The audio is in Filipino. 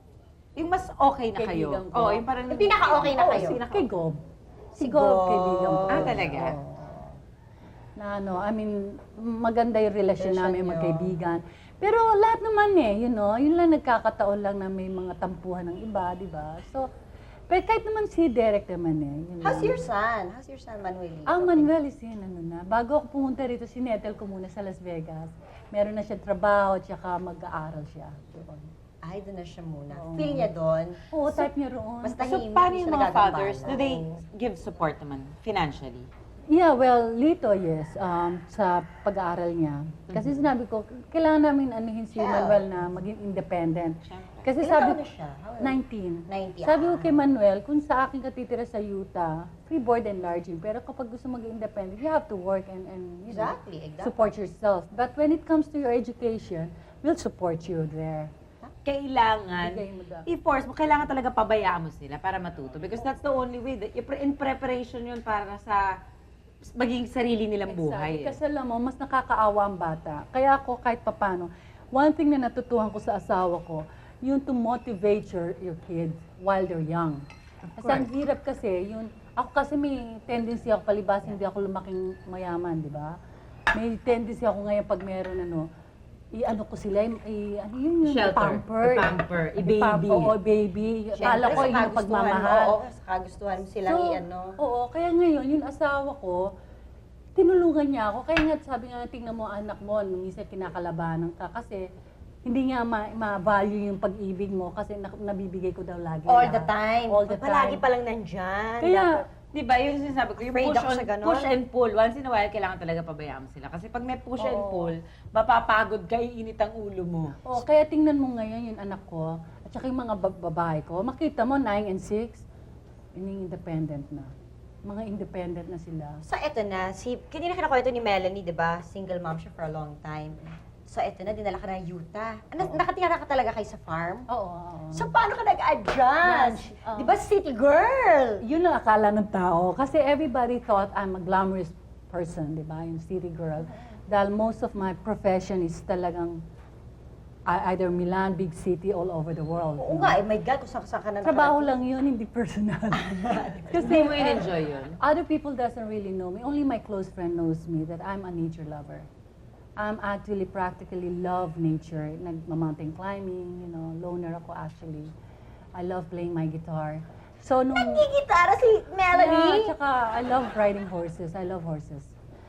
yung mas okay na kayo? Kaibigan ko. Oo, yung parang... Yung pinaka-okay na Oo, kayo. pinaka- Kay Gob. Si Gob, Gob. kaibigan ko. Ah, talaga? Oo. Na ano, I mean, maganda yung relasyon Relasyon namin niyo. magkaibigan. Pero lahat naman eh, you know, yun lang nagkakataon lang na may mga tampuhan ng iba, di ba? So, pero kahit naman si Derek naman eh. Yun How's lang. your son? How's your son, Manuelito? Ang Manuel is yun, ano na. Bago ako pumunta rito, sinettle ko muna sa Las Vegas. Meron na siya trabaho, tsaka mag-aaral siya. Doon. Ay, doon na siya muna. Oo. Feel niya doon. Oo, type niya roon. So, tahimik, paano hindi yung siya mga fathers? Do they give support naman financially? Yeah, well, Lito, yes. Um, sa pag-aaral niya. Kasi sinabi ko, kailangan namin anuhin si Yeah. Manuel na maging independent. Siyempre. Kasi Ilan sabi taon na siya? How old? 19. 90. Sabi ko ah. kay Manuel, kung sa akin ka titira sa Utah, free board and lodging. Pero kapag gusto maging independent, you have to work and, and you know, Exactly, exactly. support yourself. But when it comes to your education, we'll support you there. Kailangan Bigay mo daw. i-force mo, kailangan talaga pabayaan mo sila para matuto. Because that's the only way. that- In preparation yun para sa maging sarili nilang buhay. eh. Kasi alam mo, mas nakakaawa ang bata. Kaya ako kahit papano, one thing na natutuhan ko sa asawa ko, yung to motivate your, your kids while they're young. Kasi ang hirap kasi, yun, ako kasi may tendency ako palibas, hindi ako lumaking mayaman, di ba? May tendency ako ngayon pag meron ano, i-ano ko sila, i, ano yun yung Shelter, pamper. i-pamper, i-baby. I-pamper, Oo, baby. Kala ko yung pagmamahal. Oo, sa kagustuhan mo silang i-ano. Oo, kaya ngayon, yung asawa ko, tinulungan niya ako. Kaya nga sabi nga, tingnan mo anak mo, nung isa kinakalabanan ka. Kasi hindi nga ma- ma-value yung pag-ibig mo kasi na- nabibigay ko daw lagi. All lahat. the time. All the Palagi time. palang nandyan. Kaya, Di ba, yun yung sinasabi ko, yung Afraid push, ako on, sa push and pull. Once in a while, kailangan talaga pabayaan mo sila. Kasi pag may push and Oo. pull, mapapagod ka, iinit ang ulo mo. oh, kaya tingnan mo ngayon yung anak ko, at saka yung mga bab- babae ko, makita mo, 9 and 6, yung independent na. Mga independent na sila. So, eto na. Si, kanina kinakwento ni Melanie, di ba? Single mom siya for a long time. So, eto na, dinala ka ng Utah. Ano, nakatira ka talaga kayo sa farm? Oo, oo. So, paano ka nag-adjust? Yes, oo. Di ba, city girl? yun ang akala ng tao. Kasi everybody thought I'm a glamorous person, di ba? Yung city girl. Dahil most of my profession is talagang I- either Milan, big city, all over the world. Oo nga, eh, my God, kung saan ka na Trabaho lang yun, hindi personal. Hindi mo in-enjoy yun. other people doesn't really know me. Only my close friend knows me that I'm a nature lover. I'm actually practically love nature. Nag-mountain climbing, you know, loner ako actually. I love playing my guitar. So nung... Nagigitara si Melanie? Yeah, tsaka I love riding horses. I love horses.